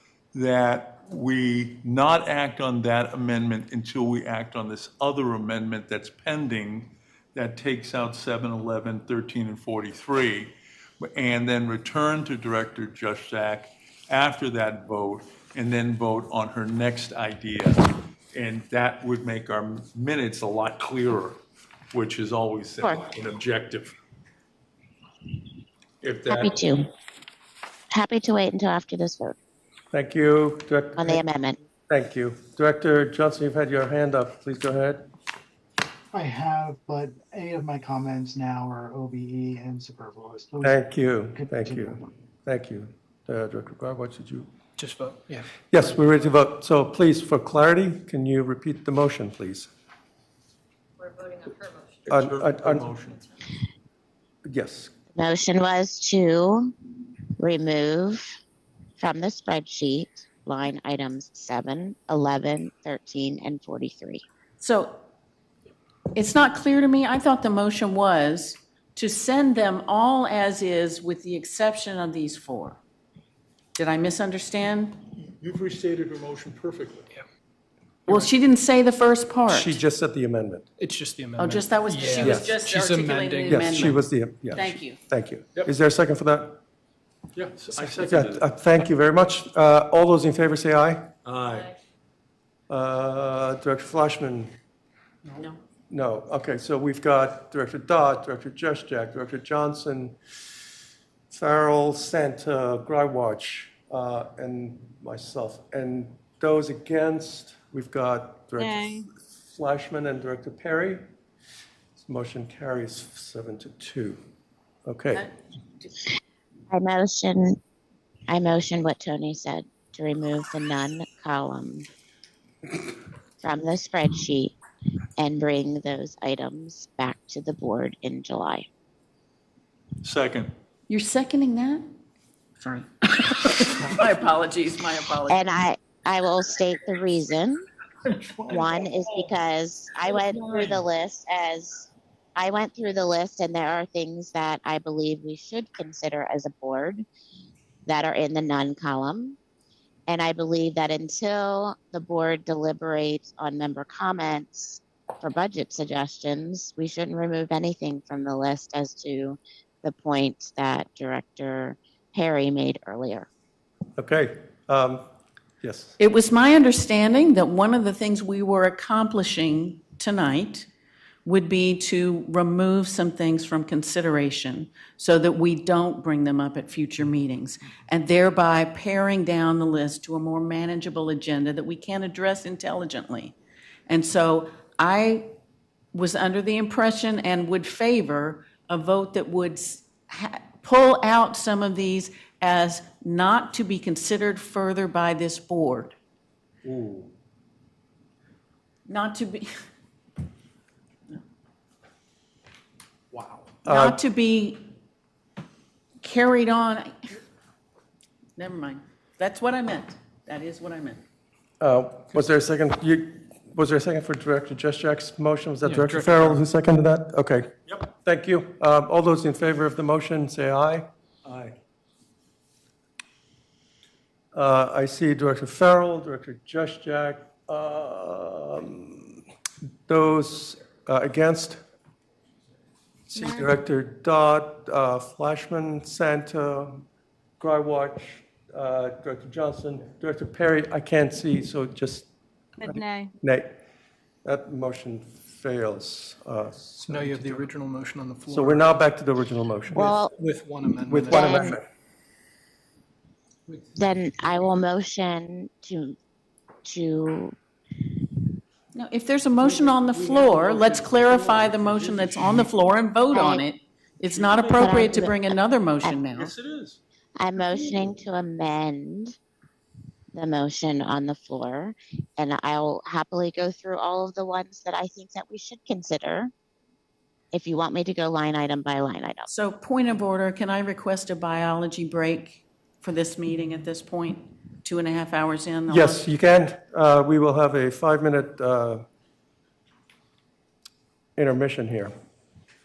that we not act on that amendment until we act on this other amendment that's pending that takes out 7, 11, 13, and 43, and then return to Director Juszak after that vote, and then vote on her next idea. And that would make our minutes a lot clearer, which is always Sure. an objective. If Happy that, to. Happy to wait until after this vote Thank you, Director. on the amendment. Thank you. Director Johnson, you've had your hand up. Please go ahead. I have, but any of my comments now are OBE and superfluous. Those- Thank you, thank you, thank you. Uh, Director Barb, what should you? Just vote, yeah. Yes, we're ready to vote. So please, for clarity, can you repeat the motion, please? We're voting on her motion. On- on- on- motion. Yes, Motion was to remove from the spreadsheet line items 7, 11, 13, and 43. So it's not clear to me, I thought the motion was to send them all as is with the exception of these four. Did I misunderstand? You've restated her motion perfectly. Well, she didn't say the first part. she just said the amendment. It's just the Oh, amendment. just that was, she Yeah. Yes. was just She's articulating amending. the Yes, she amendment. was the, yes. Thank you. Thank you. Yep. Is there a second for that? Yes, I Yeah, seconded it. uh, thank you very much. Uh, All those in favor say aye. Aye. Uh, Director Flashman? No. No, okay, so we've got Director Dodd, Director Juszczyk, Director Johnson, Farrell, Santa, Grywacz, uh, and myself. And those against, we've got Director Flashman and Director Perry. This Motion carries seven to two. Okay, I motion, I motion what Tony said, to remove the none column from the spreadsheet and bring those items back to the board in July. Second. You're seconding that? Sorry. My apologies, my apologies. And I, I will state the reason. One is because I went through the list as, I went through the list and there are things that I believe we should consider as a board that are in the none column. And I believe that until the board deliberates on member comments for budget suggestions, we shouldn't remove anything from the list as to the point that Director Perry made earlier. okay, um, yes, It was my understanding that one of the things we were accomplishing tonight would be to remove some things from consideration so that we don't bring them up at future meetings, and thereby paring down the list to a more manageable agenda that we can address intelligently. And so I was under the impression and would favor a vote that would s- ha- pull out some of these as not to be considered further by this board. Not to be, Wow. not to be carried on. Never mind. That's what I meant. That is what I meant. Uh, Was there a second, you, was there a second for Director Juszczyk's motion? Was that Yeah, Director Director Farrell who seconded that? Okay. Yep. Thank you. Um, All those in favor of the motion, say aye. Aye. Uh, I see Director Farrell, Director Juszczyk. um, Those uh, against? See Director Dodd, uh, Flashman, Santa, Grywacz, uh, Director Johnson, Director Perry. I can't see, so just Nay. Nay. That motion fails. Uh, So now you have the original motion on the So floor we're now back to the original motion. Well, with one amendment. With one Then- amendment. Then I will motion to, to, No, if there's a motion on the floor, let's clarify the motion that's on the floor and vote on it. It's not appropriate to bring another motion now. Yes, it is. I'm motioning to amend the motion on the floor, and I'll happily go through all of the ones that I think that we should consider, if you want me to go line item by line item. So point of order, can I request a biology break for this meeting at this point? Two and a half hours in? I'll- Yes, you can. Uh, We will have a five-minute uh, intermission here.